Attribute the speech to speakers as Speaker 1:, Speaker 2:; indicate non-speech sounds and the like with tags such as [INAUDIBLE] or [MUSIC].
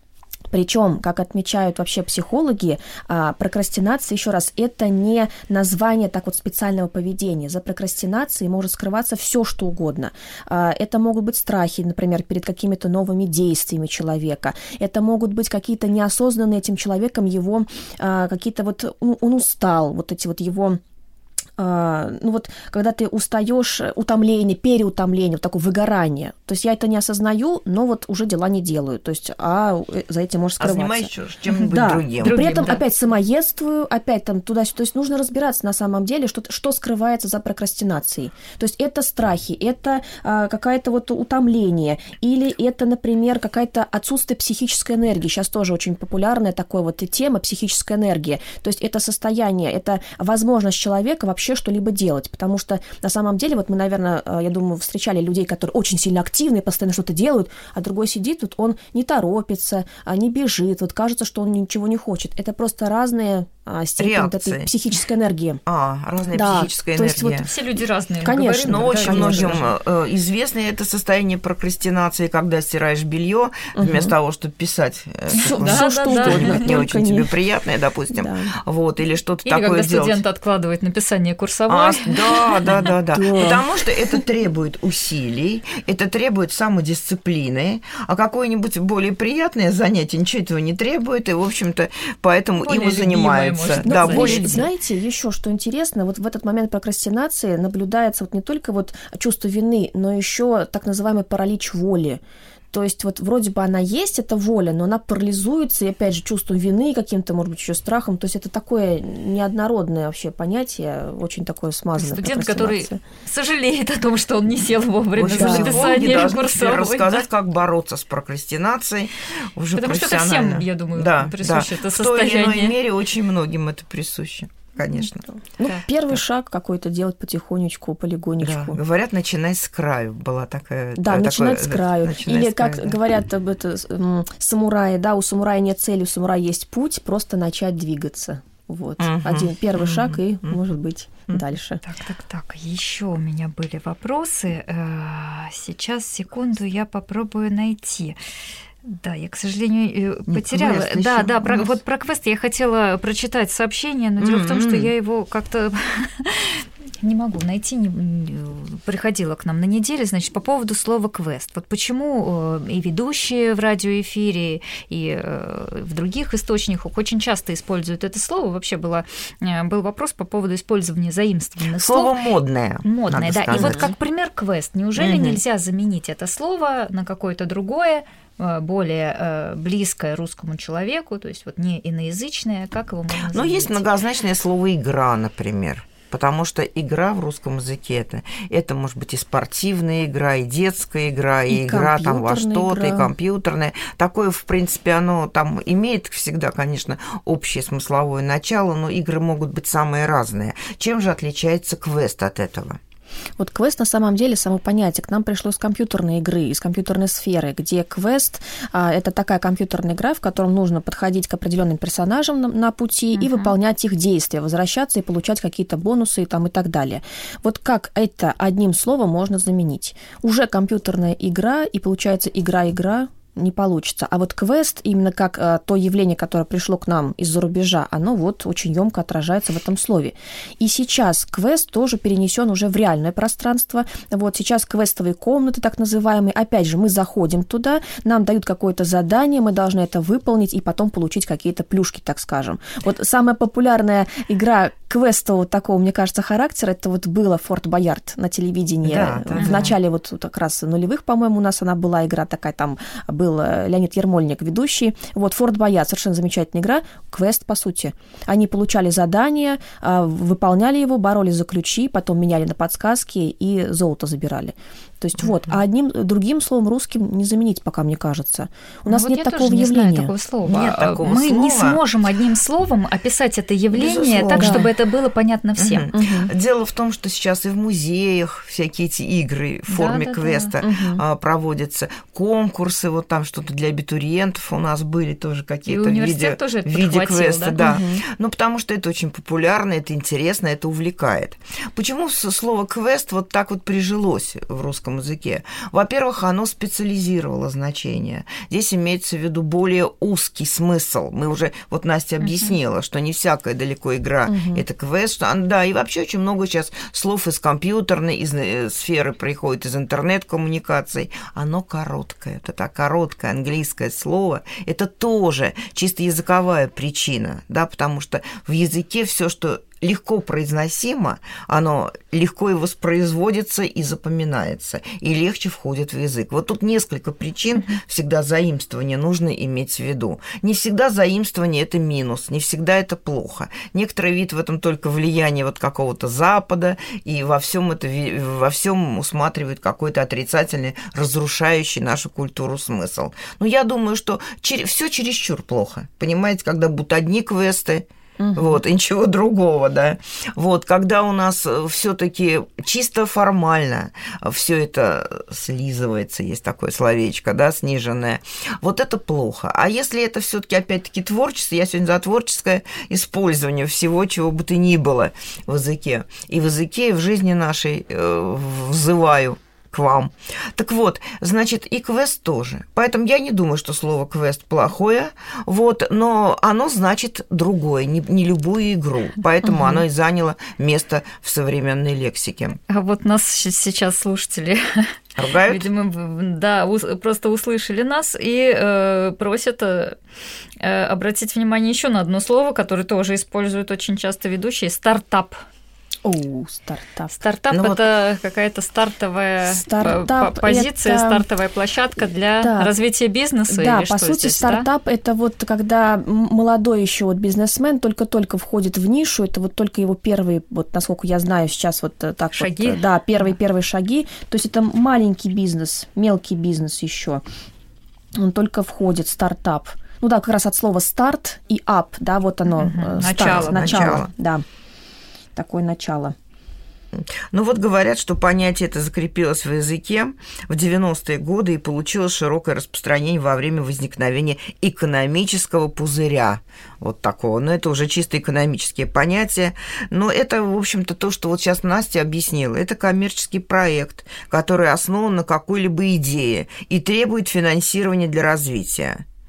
Speaker 1: Причем, как отмечают вообще психологи, а, прокрастинация, еще раз, это не название так вот специального поведения. За прокрастинацией может скрываться все, что угодно. А, это могут быть страхи, например, перед какими-то новыми действиями человека. Это могут быть какие-то неосознанные этим человеком его а, какие-то вот он устал, вот эти вот его ну вот, когда ты устаешь, утомление, переутомление, вот такое выгорание. То есть я это не осознаю, но вот уже дела не делаю. То есть, а э, за этим может скрываться. А
Speaker 2: занимаюсь чем-нибудь да. другим.
Speaker 1: При этом да. опять самоедствую, опять там туда-сюда. То есть нужно разбираться на самом деле, что, что скрывается за прокрастинацией. То есть это страхи, это а, какое-то вот утомление, или это, например, какая-то отсутствие психической энергии. Сейчас тоже очень популярная такая вот тема психическая энергия. То есть это состояние, это возможность человека вообще вообще что-либо делать, потому что на самом деле, вот мы, наверное, э, я думаю, встречали людей, которые очень сильно активны, постоянно что-то делают, а другой сидит, вот он не торопится, а не бежит, вот кажется, что он ничего не хочет. Это просто разные степень вот этой психической энергии.
Speaker 2: А, разная да, психическая энергия. есть вот
Speaker 3: все люди разные.
Speaker 1: Конечно.
Speaker 2: Но очень многим э, известно это состояние прокрастинации, когда стираешь белье угу. вместо того, чтобы писать
Speaker 1: э, все, да, что да, угодно, [LAUGHS]
Speaker 2: не очень не... тебе приятное, допустим, да. вот или что-то или такое
Speaker 3: когда студент откладывает написание курсовой. А,
Speaker 2: да, да, да, [LAUGHS] да, потому что это требует усилий, это требует самодисциплины, а какое-нибудь более приятное занятие ничего этого не требует, и в общем-то поэтому им и занимаются
Speaker 1: может да, более... Знаете, еще что интересно, вот в этот момент прокрастинации наблюдается вот не только вот чувство вины, но еще так называемый паралич воли. То есть вот вроде бы она есть, эта воля, но она парализуется, и опять же чувством вины, каким-то, может быть, еще страхом. То есть это такое неоднородное вообще понятие, очень такое смазанное.
Speaker 3: Студент, который сожалеет о том, что он не сел вовремя за написание курсовой.
Speaker 2: рассказать, как бороться с прокрастинацией уже
Speaker 3: Потому что это всем, я думаю, да, присуще да. это состояние. В
Speaker 2: той или иной мере очень многим это присуще конечно.
Speaker 1: Ну, да, первый да. шаг какой-то делать потихонечку, полигонечку.
Speaker 2: Да. Говорят, начинай с краю. Была такая...
Speaker 1: Да, такое, начинать с краю. Начинай Или, с как краю, говорят об это самураи, да, у самурая нет цели, у самурая есть путь, просто начать двигаться. Вот. Угу. Один первый угу. шаг, и, угу. может быть, угу. дальше.
Speaker 3: Так, так, так. Еще у меня были вопросы. Э, сейчас, секунду, я попробую найти. Да, я, к сожалению, Нет, потеряла. Да, да, про, вот про квест я хотела прочитать сообщение, но mm-hmm. дело в том, что я его как-то [LAUGHS] Не могу найти, не, приходила к нам на неделе, значит, по поводу слова «квест». Вот почему э, и ведущие в радиоэфире, и э, в других источниках очень часто используют это слово. Вообще было, э, был вопрос по поводу использования заимствованных
Speaker 2: слово
Speaker 3: слов.
Speaker 2: Слово модное.
Speaker 3: Модное, да. Сказать. И вот как пример «квест». Неужели угу. нельзя заменить это слово на какое-то другое, более близкое русскому человеку, то есть вот не иноязычное, как его можно?
Speaker 2: Ну, есть многозначное слово «игра», например потому что игра в русском языке это, это может быть и спортивная игра, и детская игра, и, и игра там во что-то, и компьютерная. Такое, в принципе, оно там имеет всегда, конечно, общее смысловое начало, но игры могут быть самые разные. Чем же отличается квест от этого?
Speaker 1: Вот квест на самом деле само понятие к нам пришло из компьютерной игры, из компьютерной сферы, где квест а, это такая компьютерная игра, в котором нужно подходить к определенным персонажам на, на пути uh-huh. и выполнять их действия, возвращаться и получать какие-то бонусы и там и так далее. Вот как это одним словом можно заменить? Уже компьютерная игра и получается игра-игра не получится. А вот квест, именно как э, то явление, которое пришло к нам из-за рубежа, оно вот очень емко отражается в этом слове. И сейчас квест тоже перенесен уже в реальное пространство. Вот сейчас квестовые комнаты, так называемые, опять же, мы заходим туда, нам дают какое-то задание, мы должны это выполнить и потом получить какие-то плюшки, так скажем. Вот самая популярная игра квестового такого, мне кажется, характера, это вот было Форт Боярд на телевидении. Да, да, в начале вот как раз нулевых, по-моему, у нас она была игра такая, там был э, Леонид Ермольник ведущий. Вот Форт Боярд, совершенно замечательная игра, квест, по сути. Они получали задание, а, выполняли его, боролись за ключи, потом меняли на подсказки и золото забирали. То есть вот, а одним другим словом русским не заменить пока, мне кажется. У ну, нас вот нет такого
Speaker 3: не
Speaker 1: явления.
Speaker 3: Знаю такого слова.
Speaker 2: Нет такого
Speaker 3: Мы
Speaker 2: слова.
Speaker 3: не сможем одним словом описать это явление Безусловно. так, чтобы это было понятно всем.
Speaker 2: Угу. Угу. Дело в том, что сейчас и в музеях всякие эти игры в форме да, да, квеста да. Угу. проводятся, конкурсы, вот там что-то для абитуриентов у нас были тоже какие-то в виде, тоже в виде квеста, да. да. Угу. Ну, потому что это очень популярно, это интересно, это увлекает. Почему слово квест вот так вот прижилось в русском русском языке. Во-первых, оно специализировало значение. Здесь имеется в виду более узкий смысл. Мы уже, вот Настя объяснила, uh-huh. что не всякая далеко игра uh-huh. это квест, что, да, и вообще очень много сейчас слов из компьютерной, из э, сферы приходит, из интернет-коммуникаций. Оно короткое, это так короткое английское слово, это тоже чисто языковая причина, да, потому что в языке все, что легко произносимо, оно легко и воспроизводится и запоминается, и легче входит в язык. Вот тут несколько причин всегда заимствования нужно иметь в виду. Не всегда заимствование – это минус, не всегда это плохо. Некоторый вид в этом только влияние вот какого-то Запада, и во всем это во всем усматривает какой-то отрицательный, разрушающий нашу культуру смысл. Но я думаю, что все чересчур плохо. Понимаете, когда будут одни квесты, Угу. Вот, и ничего другого, да. Вот, когда у нас все-таки чисто формально все это слизывается, есть такое словечко, да, сниженное, вот это плохо. А если это все-таки опять-таки творчество, я сегодня за творческое использование всего, чего бы то ни было в языке. И в языке, и в жизни нашей э, взываю к вам. Так вот, значит, и квест тоже. Поэтому я не думаю, что слово квест плохое, вот, но оно значит другое, не, не любую игру. Поэтому угу. оно и заняло место в современной лексике.
Speaker 3: А вот нас сейчас слушатели
Speaker 2: Ругают?
Speaker 3: Видимо, да, просто услышали нас и э, просят э, обратить внимание еще на одно слово, которое тоже используют очень часто ведущие стартап.
Speaker 1: О, стартап.
Speaker 3: Стартап ну, это вот какая-то стартовая стартап позиция, это... стартовая площадка для да. развития бизнеса.
Speaker 1: Да,
Speaker 3: или
Speaker 1: по
Speaker 3: что
Speaker 1: сути,
Speaker 3: здесь,
Speaker 1: стартап
Speaker 3: да?
Speaker 1: это вот когда молодой еще вот бизнесмен только-только входит в нишу, это вот только его первые, вот насколько я знаю, сейчас вот э, так
Speaker 3: шаги.
Speaker 1: вот, да, первые первые шаги. То есть это маленький бизнес, мелкий бизнес еще. Он только входит стартап. Ну да, как раз от слова старт и ап, да, вот оно.
Speaker 3: Угу. Старт, начало,
Speaker 1: начало, начало, да такое начало.
Speaker 2: Ну вот говорят, что понятие это закрепилось в языке в 90-е годы и получило широкое распространение во время возникновения экономического пузыря. Вот такого. Но это уже чисто экономические понятия. Но это, в общем-то, то, что вот сейчас Настя объяснила. Это коммерческий проект, который основан на какой-либо идее и требует финансирования для развития.